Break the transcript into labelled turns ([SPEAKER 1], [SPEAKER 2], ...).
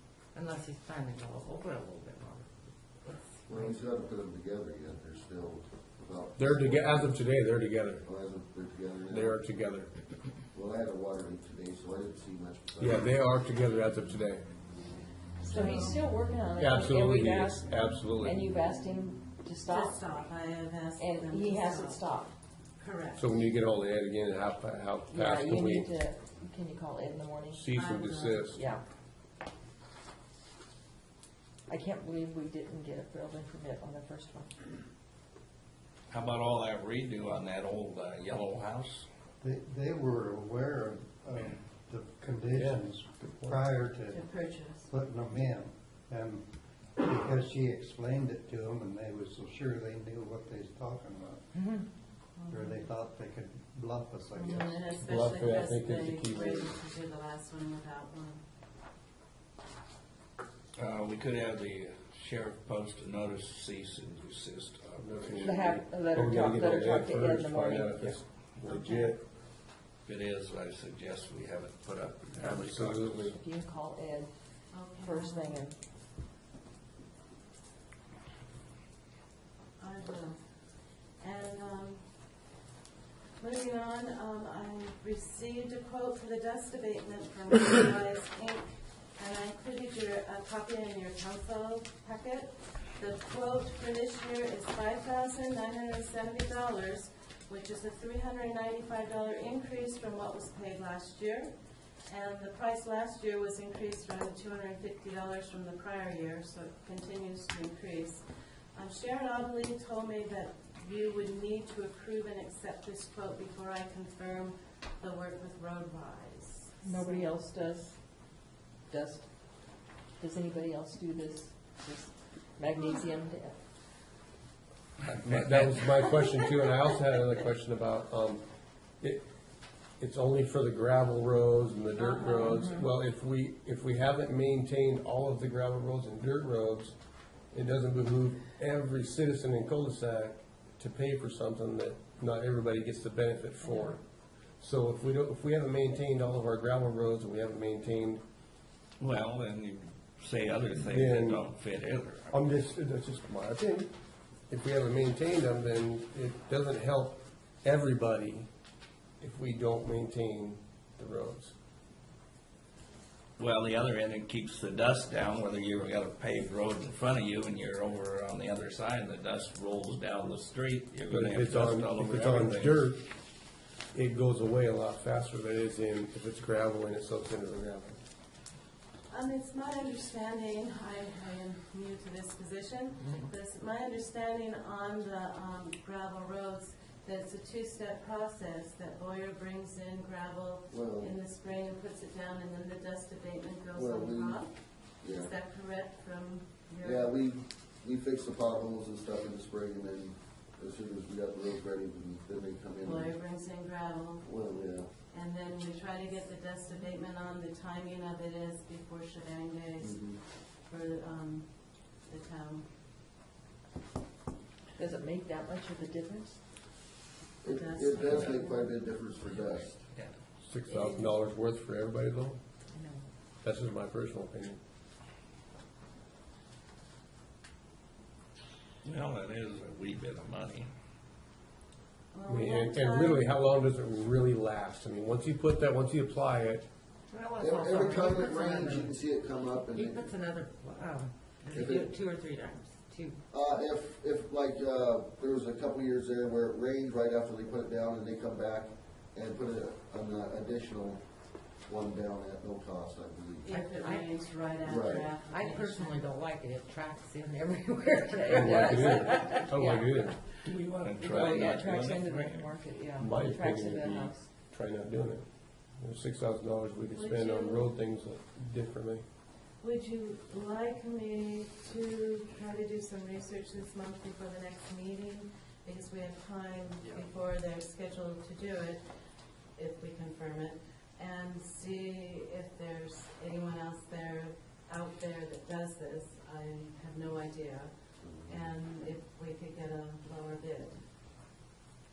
[SPEAKER 1] unless he's planning to go over a little bit more.
[SPEAKER 2] Well, you still haven't put them together yet, they're still about.
[SPEAKER 3] They're together, as of today, they're together,
[SPEAKER 2] Well, hasn't put together yet.
[SPEAKER 3] they are together,
[SPEAKER 2] Well, I had a water leak today, so I didn't see much. but-
[SPEAKER 3] yeah, they are together as of today,
[SPEAKER 4] So he's still working on it.
[SPEAKER 3] absolutely,
[SPEAKER 4] And
[SPEAKER 3] he
[SPEAKER 4] we've
[SPEAKER 3] is.
[SPEAKER 4] asked- And
[SPEAKER 3] absolutely.
[SPEAKER 4] you've asked him to stop,
[SPEAKER 5] To stop, I have asked them
[SPEAKER 4] and he
[SPEAKER 5] to
[SPEAKER 4] hasn't
[SPEAKER 5] stop.
[SPEAKER 4] stopped.
[SPEAKER 5] Correct.
[SPEAKER 3] So when you get all that again, how, fa- how
[SPEAKER 4] Yeah,
[SPEAKER 3] fast
[SPEAKER 4] you
[SPEAKER 3] can we
[SPEAKER 4] need to, can you call Ed in the morning?
[SPEAKER 3] cease and
[SPEAKER 5] I will.
[SPEAKER 3] desist?
[SPEAKER 4] Yeah. I can't believe we didn't get a building permit on the first one.
[SPEAKER 6] How about all that redo on that old uh, yellow house?
[SPEAKER 7] They, they were aware of, of the conditions prior
[SPEAKER 5] To
[SPEAKER 7] to
[SPEAKER 5] purchase.
[SPEAKER 7] putting them in. And because she explained it to them and they was so sure they knew what they was talking about. Or they thought they could bluff us, I
[SPEAKER 5] And
[SPEAKER 7] guess.
[SPEAKER 5] then
[SPEAKER 3] Bluff,
[SPEAKER 5] especially
[SPEAKER 3] yeah, I
[SPEAKER 5] because
[SPEAKER 3] think is the
[SPEAKER 5] they
[SPEAKER 3] key word.
[SPEAKER 5] waited to do the last one without one.
[SPEAKER 6] Uh, we could have the sheriff post a notice to cease and desist. operation.
[SPEAKER 4] The half, let
[SPEAKER 3] But
[SPEAKER 4] her
[SPEAKER 3] we gotta
[SPEAKER 4] talk,
[SPEAKER 3] get
[SPEAKER 4] let
[SPEAKER 3] all
[SPEAKER 4] her talk
[SPEAKER 3] that
[SPEAKER 4] to Ed in
[SPEAKER 3] first,
[SPEAKER 4] the
[SPEAKER 3] find
[SPEAKER 4] morning.
[SPEAKER 3] out if it's legit,
[SPEAKER 6] If it is, I suggest we have it put up.
[SPEAKER 3] absolutely.
[SPEAKER 4] If you can call Ed
[SPEAKER 5] Okay.
[SPEAKER 4] first thing and
[SPEAKER 5] I will. And, um, moving on, um, I received a quote for the dust abatement from Enterprise Inc. And I included your, a copy in your council packet. The quote for this year is five thousand nine hundred and seventy dollars, which is a three hundred and ninety-five dollar increase from what was paid last year. And the price last year was increased around two hundred and fifty dollars from the prior year, so it continues to increase. Um, Sharon Oddly told me that you would need to approve and accept this quote before I confirm the work with Roadwise.
[SPEAKER 4] nobody else does, does, does anybody else do this, this magnesium?
[SPEAKER 3] That that was my question too, and I also had another question about, um, it, it's only for the gravel roads and the dirt roads. Well, if we, if we haven't maintained all of the gravel roads and dirt roads, it doesn't behoove every citizen in cul-de-sac to pay for something that not everybody gets the benefit for. So if we don't, if we haven't maintained all of our gravel roads and we haven't maintained,
[SPEAKER 6] Well, then you say other things
[SPEAKER 3] Then-
[SPEAKER 6] that don't fit either.
[SPEAKER 3] I'm just, that's just my opinion. If we haven't maintained them, then it doesn't help everybody if we don't maintain the roads.
[SPEAKER 6] Well, the other end, it keeps the dust down, whether you've got a paved road in front of you and you're over on the other side and the dust rolls down the street, you're
[SPEAKER 3] But
[SPEAKER 6] gonna
[SPEAKER 3] if
[SPEAKER 6] have
[SPEAKER 3] it's
[SPEAKER 6] dust
[SPEAKER 3] on,
[SPEAKER 6] all
[SPEAKER 3] if
[SPEAKER 6] over
[SPEAKER 3] it's on
[SPEAKER 6] everything.
[SPEAKER 3] dirt, it goes away a lot faster than it is in, if it's gravel and it soaks into the gravel.
[SPEAKER 5] Um, it's my understanding, I, I am new to this position,
[SPEAKER 2] Mm-hmm.
[SPEAKER 5] but it's my understanding on the um, gravel roads, that it's a two-step process, that Boyer brings in gravel
[SPEAKER 2] Well-
[SPEAKER 5] in the spring and puts it down, and then the dust abatement goes
[SPEAKER 2] Well, we-
[SPEAKER 5] on top?
[SPEAKER 2] Yeah.
[SPEAKER 5] Is that correct from your?
[SPEAKER 2] Yeah, we, we fix the potholes and stuff in the spring, and then as soon as we got the roads ready, then then they come in.
[SPEAKER 5] Boyer
[SPEAKER 2] and-
[SPEAKER 5] brings in gravel,
[SPEAKER 2] Well, yeah,
[SPEAKER 5] and then we try to get the dust abatement on, the timing of it is before shebang days
[SPEAKER 2] Mhm.
[SPEAKER 5] for, um, the town.
[SPEAKER 4] Does it make that much of a difference?
[SPEAKER 2] it,
[SPEAKER 5] Dust.
[SPEAKER 2] it does make quite a bit of difference for dust.
[SPEAKER 6] Yeah.
[SPEAKER 3] Six thousand dollars worth for everybody though?
[SPEAKER 4] I know.
[SPEAKER 3] That's just my personal opinion.
[SPEAKER 6] Well, it is a wee bit of money.
[SPEAKER 5] Well,
[SPEAKER 3] I
[SPEAKER 5] we
[SPEAKER 3] mean,
[SPEAKER 5] had
[SPEAKER 3] and, and
[SPEAKER 5] Oh, time-
[SPEAKER 3] really, how long does it really last? I mean, once you put that, once you apply it,
[SPEAKER 1] Well, it's
[SPEAKER 2] Every every
[SPEAKER 1] also,
[SPEAKER 2] time it rains, you can see it come up, and
[SPEAKER 1] he
[SPEAKER 2] it
[SPEAKER 1] puts another, um, does he
[SPEAKER 2] If
[SPEAKER 1] do
[SPEAKER 2] it-
[SPEAKER 1] it two or three times, two.
[SPEAKER 2] Uh, if, if like, uh, there was a couple years there where it rained right after they put it down and they come back and put a- an additional one down at no cost, I believe.
[SPEAKER 5] If it rains right
[SPEAKER 2] Right.
[SPEAKER 5] after. after
[SPEAKER 1] I
[SPEAKER 5] it.
[SPEAKER 1] personally don't like it, it tracks in everywhere.
[SPEAKER 3] I don't like it either. I don't like it either.
[SPEAKER 6] Do we wanna
[SPEAKER 4] Oh,
[SPEAKER 6] try
[SPEAKER 4] yeah,
[SPEAKER 6] not
[SPEAKER 4] it tracks
[SPEAKER 6] doing
[SPEAKER 4] into the
[SPEAKER 6] it?
[SPEAKER 4] market, yeah.
[SPEAKER 3] My
[SPEAKER 4] It tracks
[SPEAKER 3] opinion
[SPEAKER 4] into
[SPEAKER 3] would
[SPEAKER 4] the
[SPEAKER 3] be
[SPEAKER 4] house.
[SPEAKER 3] try not doing it. There's six thousand dollars we could
[SPEAKER 5] Would
[SPEAKER 3] spend on
[SPEAKER 5] you-
[SPEAKER 3] road things differently.
[SPEAKER 5] Would you like me to try to do some research this month before the next meeting? Because we have time before they're scheduled to do it, if we confirm it, and see if there's anyone else there, out there that does this. I have no
[SPEAKER 2] Mm-hmm.
[SPEAKER 5] idea. And if we could get a lower bid.